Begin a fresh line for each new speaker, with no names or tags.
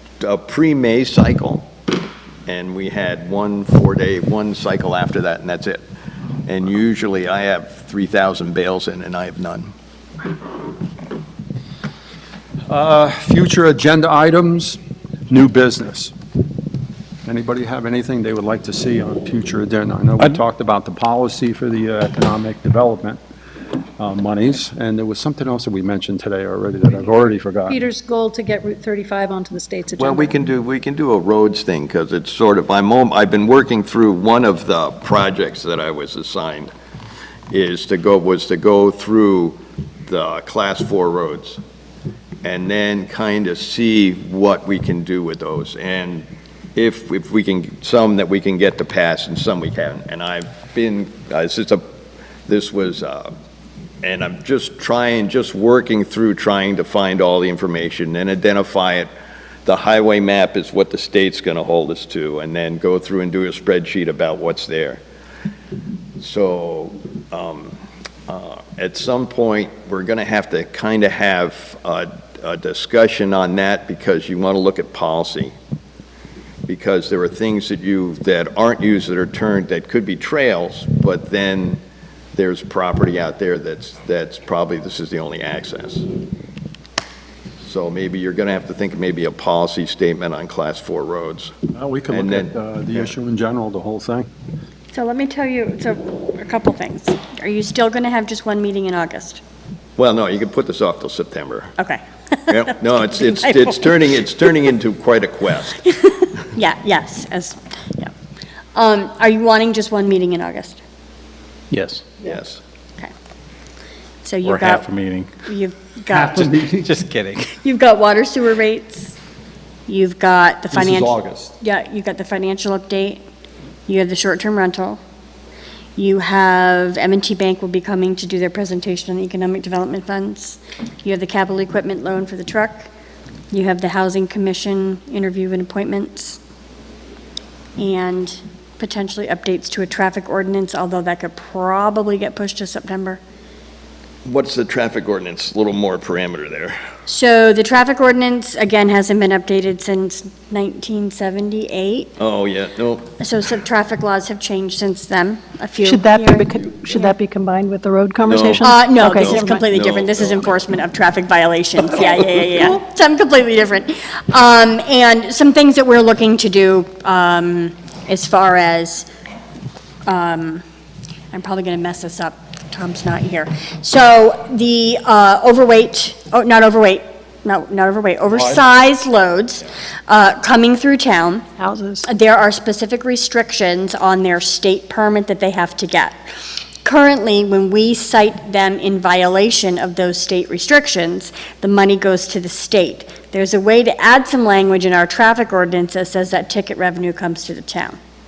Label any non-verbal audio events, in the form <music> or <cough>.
a pre-May cycle, and we had one four-day, one cycle after that, and that's it. And usually I have 3,000 bales in, and I have none.
Uh, Future agenda items, new business. Anybody have anything they would like to see on future agenda? I know we talked about the policy for the uh, economic development uh, monies, and there was something else that we mentioned today already that I've already forgotten.
Peter's goal to get Route 35 onto the state's agenda.
Well, we can do, we can do a roads thing, because it's sort of, I'm, om- I've been working through, one of the projects that I was assigned is to go, was to go through the class four roads, and then kind of see what we can do with those, and if, if we can, some that we can get to pass and some we can't. And I've been, uh, this is a, this was, uh, and I'm just trying, just working through, trying to find all the information and identify it the highway map is what the state's going to hold us to, and then go through and do a spreadsheet about what's there. So um, uh, at some point, we're going to have to kind of have a a discussion on that because you want to look at policy. Because there are things that you, that aren't used that are turned, that could be trails, but then there's property out there that's, that's probably, this is the only access. So maybe you're going to have to think of maybe a policy statement on class four roads.
Uh, We can
And
look at
then-
uh, the issue in general, the whole thing.
So let me tell you, so a couple things. Are you still going to have just one meeting in August?
Well, no, you can put this off till September.
Okay.
Yeah, No, it's, it's,
My
it's
fault.
turning, it's turning into quite a quest.
Yeah, yes, as, yeah. Um, Are you wanting just one meeting in August?
Yes,
Yes.
So you've
or
got-
half a meeting.
<laughs>
You've got,
<laughs> Just kidding.
<laughs> you've got water sewer rates, you've got the
This is
financial.
August.
Yeah, you've got the financial update, you have the short-term rental, you have, m and T Bank will be coming to do their presentation on the economic development funds, you have the capital equipment loan for the truck, you have the Housing Commission interview and appointments, and potentially updates to a traffic ordinance, although that could probably get pushed to September.
What's the traffic ordinance? A little more parameter there.
So the traffic ordinance, again, hasn't been updated since 1978.
Oh, yeah, no,
So some traffic laws have changed since then, a few.
Should that be,
here.
becau- should that be combined with the road conversation?
Uh, no,
Okay,
this is
never mind.
completely
No,
different. This is
no.
enforcement of traffic violations.
<laughs>
Yeah, yeah, yeah, yeah. Something completely different. Um, and some things that we're looking to do, um, as far as, um, I'm probably gonna mess this up. Tom's not here. So the, uh, overweight, oh, not overweight, no, not overweight, oversized loads, uh, coming through town
Houses.
there are specific restrictions on their state permit that they have to get. Currently, when we cite them in violation of those state restrictions, the money goes to the state. There's a way to add some language in our traffic ordinance that says that ticket revenue comes to the town.